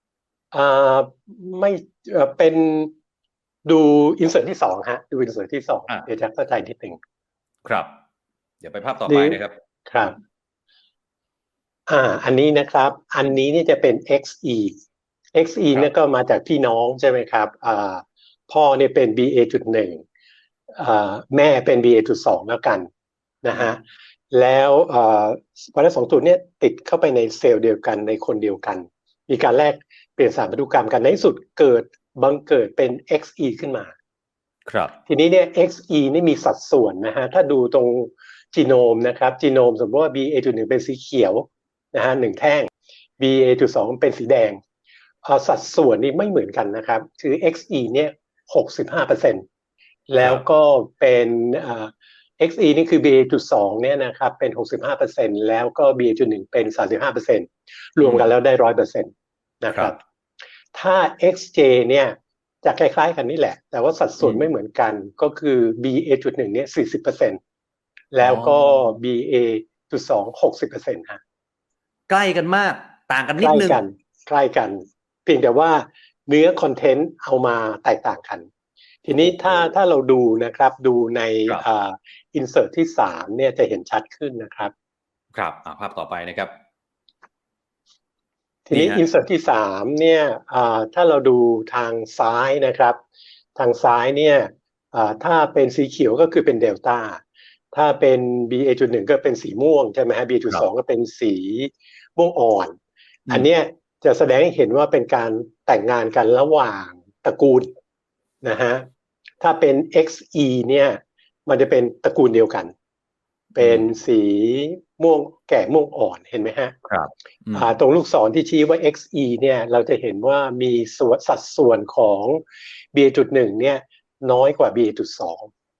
อ่าไม่เอ่อเป็นดูอินเสิร์ตที่สองฮะ ดูอินเสิร์ตที่สองอะเดี๋ยวจะเข้าใจนิดหนึ่งครับ เดี๋ยวไปภาพต่อนี่ไปนะครับ ครับ อ่า อันนี้นะครับ อันนี้นี่จะเป็น XE XE ครับเนี่ยก็มาจากพี่น้องใช่ไหมครับ อ่า พ่อเนี่ยเป็น BA จุดหนึ่งอ่า แม่เป็น BA จุดสองแล้วกันนะฮะ แล้วอ่าไวรัสสองตัวเนี่ยติดเข้าไปในเซลล์เดียวกันในคนเดียวกัน มีการแลกเปลี่ยนสารพันธุกรรมกันในที่สุดเกิดบังเกิดเป็น XE ขึ้นมา ครับ ทีนี้เนี่ย XE นี่มีสัดส่วนนะฮะ ถ้าดูตรง จีโนมนะครับจีโนมสมมติว่า BA.1 เป็นสีเขียวนะฮะหนึ่งแท่ง BA.2 เป็นสีแดงเอ่อสัดส่วนนี่ไม่เหมือนกันนะครับ คือ XE เนี่ย65%แล้วก็เป็น XE นี่คือ BA.2 เนี่ยนะครับเป็น65%แล้วก็ BA.1 เป็น35%รวมกันแล้วได้100%นะครัรับ ถ้า XJ เนี่ยจะคล้ายๆกันนี่แหละ แต่ว่าสัดส่วนไม่เหมือนกันก็คือ BA.1 เนี่ย40% แล้วก็อ๋อ BA.2 60%ฮะใกล้กันมากต่างกันใกนิดล้นึงกันใกล้กัน เพียงแต่ว่าเนื้อคอนเทนต์เอามาแตกต่างกัน ทีนี้ถ้าถ้าเราดูนะครับดูในครับอ่าอินเสิร์ตที่สามเนี่ยจะเห็นชัดขึ้นนะครับ ครับอะภาพต่อไปนะครับ ทีนี้นี่ฮะอินเสิร์ตที่สามเนี่ยอ่าถ้าเราดูทางซ้ายนะครับ ทางซ้ายเนี่ยอ่าถ้าเป็นสีเขียวก็คือเป็นเดลต้า ถ้าเป็น BA.1 ก็เป็นสีม่วงใช่ไหมฮะ BA.2 ก็เป็นสีม่วงอ่อนอืมอันเนี้ยจะแสดงให้เห็นว่าเป็นการแต่งงานกันระหว่างตระกูลนะฮะ ถ้าเป็น XE เนี่ย มันจะเป็นตระกูลเดียวกัน เป็นสีม่วงแก่ม่วงอ่อนเห็นไหมฮะ ครับอืมอ่าตรงลูกศรที่ชี้ว่า XE เนี่ย เราจะเห็นว่ามีส่วนสัดส่วนของ BA.1 เนี่ย น้อยกว่า BA.2 อืม